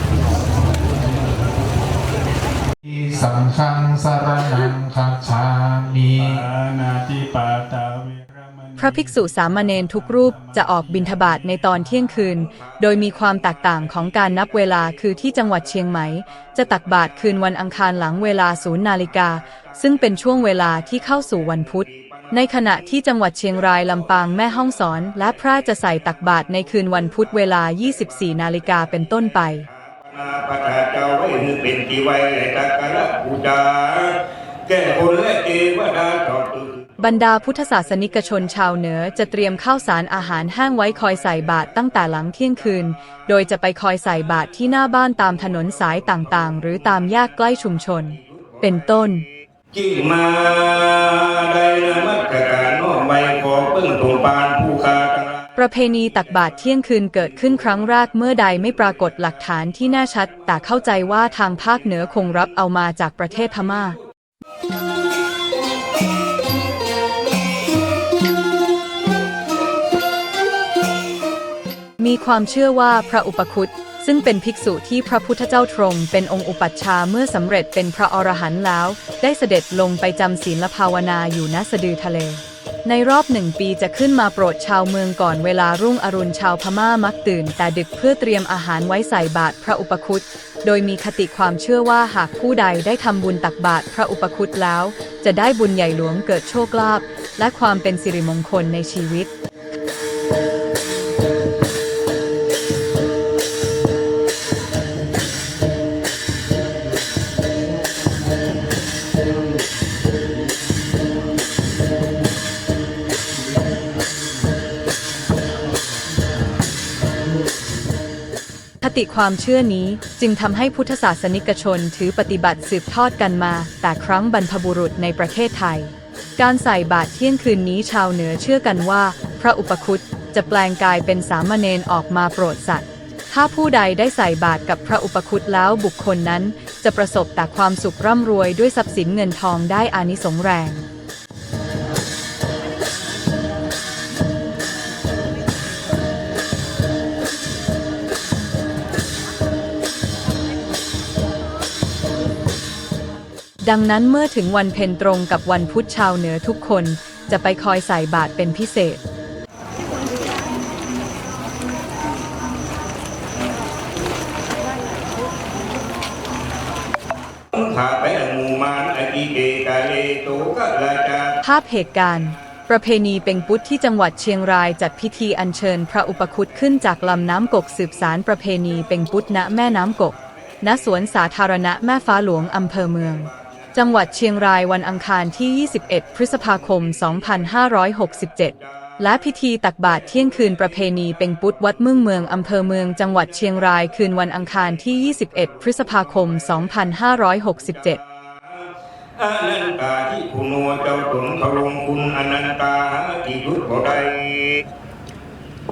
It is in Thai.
สังฆังสรนังคัจฉามิ ปานาติปาตาเวรมณี พระภิกษุสามเณรทุกรูปจะออกบิณฑบาตในตอนเที่ยงคืน โดยมีความแตกต่างของการนับเวลาคือที่จังหวัดเชียงใหม่ จะตักบาตรคืนวันอังคารหลังเวลาศูนย์นาฬิกา ซึ่งเป็นช่วงเวลาที่เข้าสู่วันพุธ ในขณะที่จังหวัดเชียงรายลำปางแม่ฮ่องสอน และพร่จะใส่ตักบาตรในคืนวันพุธเวลา 24 นาฬิกาเป็นต้นไปนาพระธาเจ้าไว้เป็นที่ไว้ตักการะบูชาแก้คนและเทวดาตอต บรรดาพุทธศาสนิกชนชาวเหนือจะเตรียมข้าวสารอาหารแห้งไว้คอยใส่บาตรตั้งแต่หลังเที่ยงคืน โดยจะไปคอยใส่บาตรที่หน้าบ้านตามถนนสายต่างๆ หรือตามแยกใกล้ชุมชน เป็นต้นจิมาได้นมัสการน้อมใบขอเพิ่งตรงปานผู้คาตังหลายประเพณีตักบาตรเที่ยงคืนเกิดขึ้นครั้งแรกเมื่อใดไม่ปรากฏหลักฐานที่แน่ชัด แต่เข้าใจว่าทางภาคเหนือคงรับเอามาจากประเทศพม่า มีความเชื่อว่าพระอุปคุตซึ่งเป็นภิกษุที่พระพุทธเจ้าทรงเป็นองค์อุปัชฌาย์เมื่อสำเร็จเป็นพระอรหันต์แล้ว ได้เสด็จลงไปจำศีลภาวนาอยู่ณสะดือทะเล ในรอบหนึ่งปีจะขึ้นมาโปรดชาวเมืองก่อนเวลารุ่งอรุณชาวพม่ามักตื่น แต่ดึกเพื่อเตรียมอาหารไว้ใส่บาตรพระอุปคุตโดยมีคติความเชื่อว่าหากผู้ใดได้ทำบุญตักบาตรพระอุปคุตแล้ว จะได้บุญใหญ่หลวงเกิดโชคลาภและความเป็นสิริมงคลในชีวิต ติความเชื่อนี้จึงทำให้พุทธศาสนิกชนถือปฏิบัติสืบทอดกันมา แต่ครั้งบรรพบุรุษในประเทศไทย การใส่บาตรเที่ยงคืนนี้ชาวเหนือเชื่อกันว่า พระอุปคุตจะแปลงกายเป็นสามเณรออกมาโปรดสัตว์ ถ้าผู้ใดได้ใส่บาตรกับพระอุปคุตแล้วบุคคลนั้น จะประสบแต่ความสุขร่ำรวยด้วยทรัพย์สินเงินทองได้อานิสงส์แรง ดังนั้นเมื่อถึงวันเพ็ญตรงกับวันพุธชาวเหนือทุกคนจะไปคอยใส่บาตรเป็นพิเศษขาไปอนุมานอกิเกกาเลโตกะลาจาภาพเหตุการณ์ ประเพณีเป็งปุตที่จังหวัดเชียงรายจัดพิธีอัญเชิญพระอุปคุตขึ้นจากลำน้ำกกสืบสารประเพณีเป็งปุตณแม่น้ำกกณสวนสาธารณะแม่ฟ้าหลวงอำเภอเมือง จังหวัดเชียงรายวันอังคารที่ 21 พฤษภาคม 2567 และพิธีตักบาตรเที่ยงคืนประเพณีเป็งปุตวัดมึงเมืองอำเภอเมืองจังหวัดเชียงรายคืนวันอังคารที่ 21 พฤษภาคม 2567อนันตาที่คุณโนเจ้าตนทรงคุณอนันตาที่ยุดบ่ได้